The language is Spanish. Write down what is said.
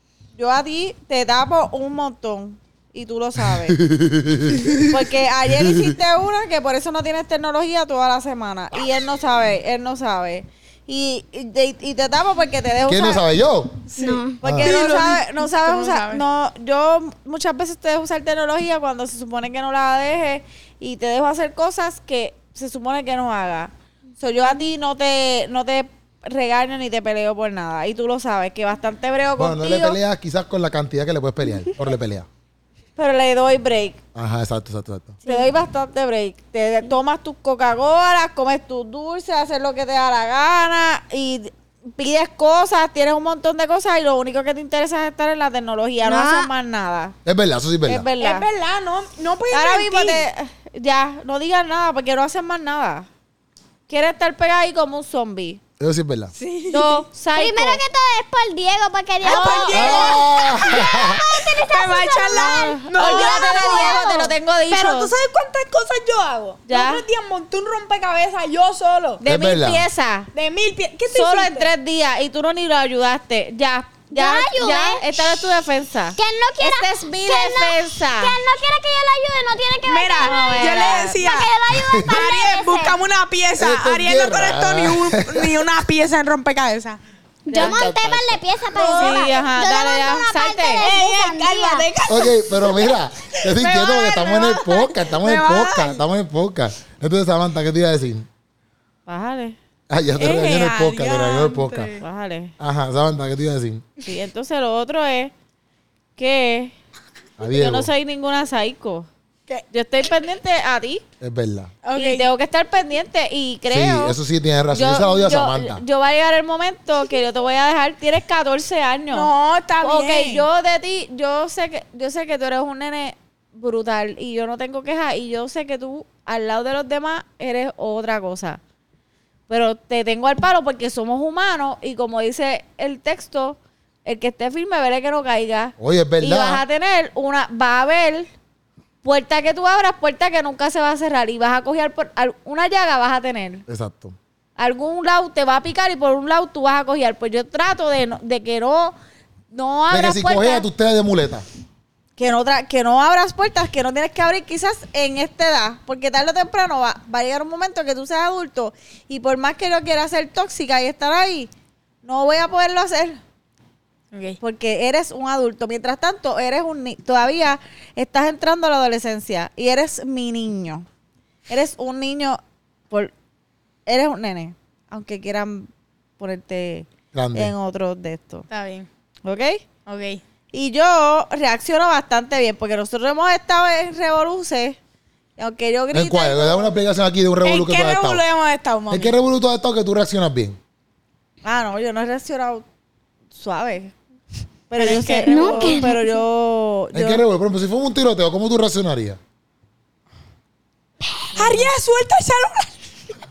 Yo a ti te tapo un montón. Y tú lo sabes. Porque ayer hiciste una que por eso no tienes tecnología toda la semana. Y él no sabe. Él no sabe. Y, y, te- y te tapo porque te dejo ¿Quién no usar- sabe yo? No. porque Ah. Sí, no, lo- sabe, no sabes ¿cómo usar. sabes? No, yo muchas veces te dejo usar tecnología cuando se supone que no la deje y te dejo hacer cosas que se supone que no haga. So, yo a ti no te, no te regaño ni te peleo por nada. Y tú lo sabes, que bastante breo Bueno, no contigo, le peleas quizás con la cantidad que le puedes pelear. Pero le peleas. pero le doy break. Ajá, exacto, exacto, exacto. Te doy bastante break. Te tomas tus Coca-Cola, comes tus dulces, haces lo que te da la gana y pides cosas, tienes un montón de cosas y lo único que te interesa es estar en la tecnología, no, No. haces más nada. Es verdad, eso sí es verdad. Es verdad. Es verdad, no, no puedes Ahora mismo mentir. te- ya, no digas nada porque no haces más nada. Quieres estar pegado ahí como un zombie. Eso sí es verdad. Dos, psycho. Oh. Primero que todo es por Diego, porque Diego. ¡Ah! Me va a echar la... No, olvídate de hago. Diego, te lo tengo dicho. Pero tú sabes cuántas cosas yo hago. Ya. Los otros días monté un rompecabezas yo solo. de Es mil verdad. piezas. De mil pies. ¿Qué te Solo en hiciste? tres días y tú no ni lo ayudaste. Ya. Ya, Yo ayudé. ya, esta es tu defensa. Que él no quiera. Esta es mi que él no- defensa. que él no quiera que yo le ayude, no tiene que ver Mira, con nada. yo era. le decía. Para que yo le ayude para Ariel, búscame una pieza. Esto es Ariel no conectó ni, guerra. un- ni una pieza en rompecabezas. Yo monté par de piezas para No, encima. sí, ajá, yo le dale, monté ya, una parte salte. de Ey, sandía. ok, pero mira, yo estoy Me diciendo va, que estamos en me el va. podcast, estamos Me en el va. podcast, estamos en el podcast. Entonces, Samantha, ¿qué te iba a decir? Bájale, Ah, ya te Eh, regañé en el podcast, te regañé en el adiante. podcast. bájale. Ajá, Samantha, ¿qué te iba a decir? Sí, entonces lo otro es que A Diego. yo no soy ninguna psycho. ¿Qué? Yo estoy pendiente a ti. Es verdad. Y tengo que estar pendiente y creo. Sí, eso sí tienes razón. Yo, se la odio a Samantha. yo va a llegar el momento que yo te voy a dejar. Tienes 14 años. No, está Ok, bien. yo de ti, yo sé que yo sé que tú eres un nene brutal y yo no tengo quejas y yo sé que tú al lado de los demás eres otra cosa. Pero te tengo al palo porque somos humanos y como dice el texto, el que esté firme veré que no caiga. Oye, es Y vas a verdad. tener una, va a haber puerta que tú abras, puerta que nunca se va a cerrar y vas a coger por al- una llaga vas a tener. Exacto. Algún lado te va a picar y por un lado tú vas a coger. Pues yo trato de, no- de que no, no De que abras si puertas. coges a tu ustedes de muleta. Que no, tra- que no abras puertas que no tienes que abrir quizás en esta edad, porque tarde o temprano va, va a llegar un momento que tú seas adulto y por más que yo quiera ser tóxica y estar ahí, no voy a poderlo hacer porque eres un adulto. Mientras tanto, eres un ni- todavía estás entrando a la adolescencia y eres mi niño. Eres un niño por eres un nene, aunque quieran ponerte Grande. en otro de estos, Está bien. ¿ok? Ok. Y yo reacciono bastante bien, porque nosotros hemos estado en revoluces, y aunque yo grito... ¿En cuál? Le da una explicación aquí de un ¿En revolú que qué tú has revolú estado. hemos estado, mami? ¿En qué revolú tú has estado que tú reaccionas bien? Ah, no, yo no he reaccionado suave. Pero, ¿Pero yo en qué sé, revolú? pero yo... ¿En yo- qué revolú? Por ejemplo, si fue un tiroteo, ¿cómo tú reaccionarías? Ariel, suelta el celular.